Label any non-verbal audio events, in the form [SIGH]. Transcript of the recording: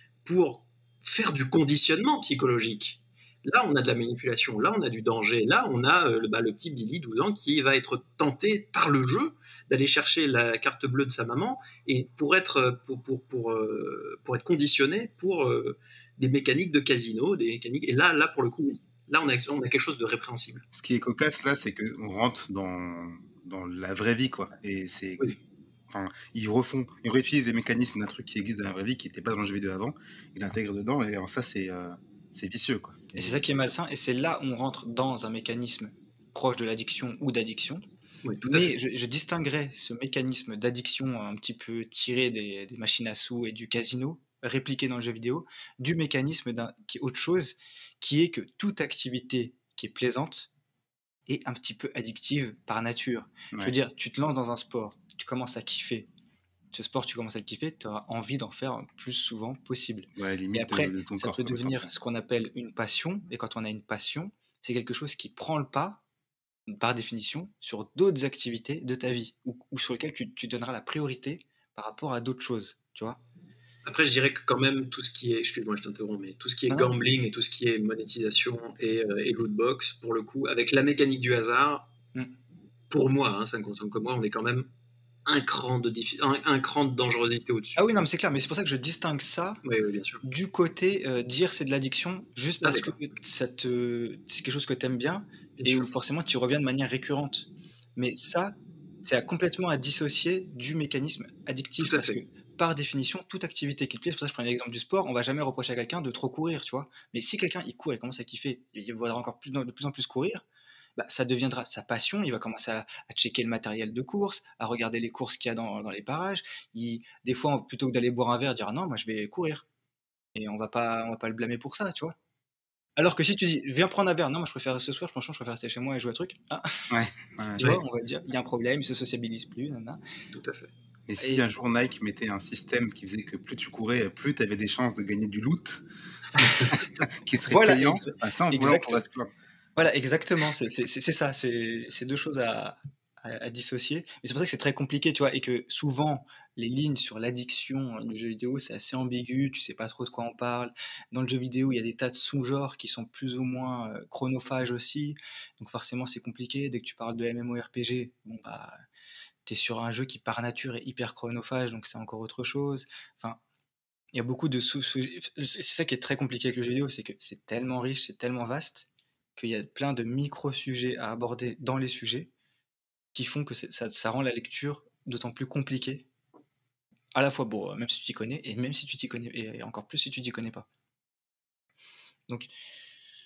pour faire du conditionnement psychologique Là, on a de la manipulation, là, on a du danger, là, on a euh, bah, le petit Billy, 12 ans, qui va être tenté par le jeu d'aller chercher la carte bleue de sa maman et pour être, euh, pour, pour, pour, euh, pour être conditionné pour des mécaniques de casino, des mécaniques. Et là, là pour le coup, oui. Là, on a, on a quelque chose de répréhensible. Ce qui est cocasse, là, c'est qu'on rentre dans, dans la vraie vie, quoi. Et c'est. Enfin, ils refont, ils réutilisent des mécanismes d'un truc qui existe dans la vraie vie, qui n'était pas dans le jeu vidéo avant, ils l'intègrent dedans, et en ça, c'est c'est vicieux. Quoi. Et c'est ça qui est malsain, et c'est là où on rentre dans un mécanisme proche de l'addiction ou d'addiction. Mais je, je, distinguerais ce mécanisme d'addiction un petit peu tiré des, machines à sous et du casino, répliqué dans le jeu vidéo, du mécanisme qui est autre chose, qui est que toute activité qui est plaisante est un petit peu addictive par nature. Je veux dire, tu te lances dans un sport, tu commences à kiffer, ce sport, tu commences à le kiffer, tu auras envie d'en faire le plus souvent possible. Et après, ça peut devenir ce qu'on appelle une passion. Et quand on a une passion, c'est quelque chose qui prend le pas, par définition, sur d'autres activités de ta vie, ou, sur lesquelles tu, donneras la priorité par rapport à d'autres choses. Tu vois après, je dirais que quand même, tout ce qui est, excuse-moi, je t'interromps, mais tout ce qui est gambling et tout ce qui est monétisation et, euh, et lootbox, pour le coup, avec la mécanique du hasard, mm. pour moi, hein, ça ne concerne que moi, on est quand même un cran de, un, cran de dangerosité au-dessus. Ah oui, non, mais c'est clair, mais c'est pour ça que je distingue ça du côté euh, dire c'est de l'addiction, juste ah, parce que c'est quelque chose que tu aimes bien, et où forcément tu reviens de manière récurrente. Mais ça, c'est complètement à dissocier du mécanisme addictif. parce que par définition, toute activité qui te plaît, c'est pour ça que je prends l'exemple du sport, on va jamais reprocher à quelqu'un de trop courir, tu vois. Mais si quelqu'un il court et commence à kiffer, il va encore plus, de plus en plus courir, bah, ça deviendra sa passion. Il va commencer à, checker le matériel de course, à regarder les courses qu'il y a dans, les parages. Il, des fois, plutôt que d'aller boire un verre, dire non, moi je vais courir. Et on va pas, on va pas le blâmer pour ça, tu vois. Alors que si tu dis, viens prendre un verre, non, moi je préfère ce soir, franchement, je préfère rester chez moi et jouer à truc. Ah. Ouais, [LAUGHS] tu vois, on va dire, il y a un problème, il se sociabilise plus, Tout à fait. Et si un jour Nike mettait un système qui faisait que plus tu courais, plus tu avais des chances de gagner du loot, [LAUGHS] [LAUGHS] qui serait voilà, payant, bah, ça, on pourrait se plaindre. Voilà, exactement. C'est ça. C'est deux choses à, dissocier. Mais c'est pour ça que c'est très compliqué, tu vois, et que souvent, les lignes sur l'addiction du jeu vidéo, c'est assez ambigu, tu sais pas trop de quoi on parle. Dans le jeu vidéo, il y a des tas de sous-genres qui sont plus ou moins euh, chronophages aussi. Donc forcément, c'est compliqué. Dès que tu parles de MMORPG, bon, bah, tu es sur un jeu qui par nature est hyper chronophage, donc c'est encore autre chose. Enfin, il y a beaucoup de sous... C'est ça qui est très compliqué avec le jeu vidéo, c'est que c'est tellement riche, c'est tellement vaste qu'il y a plein de micro-sujets à aborder dans les sujets qui font que ça, rend la lecture d'autant plus compliquée. À la fois, bon, même si tu t'y connais, et même si tu t'y connais, et encore plus si tu t'y connais pas. Donc,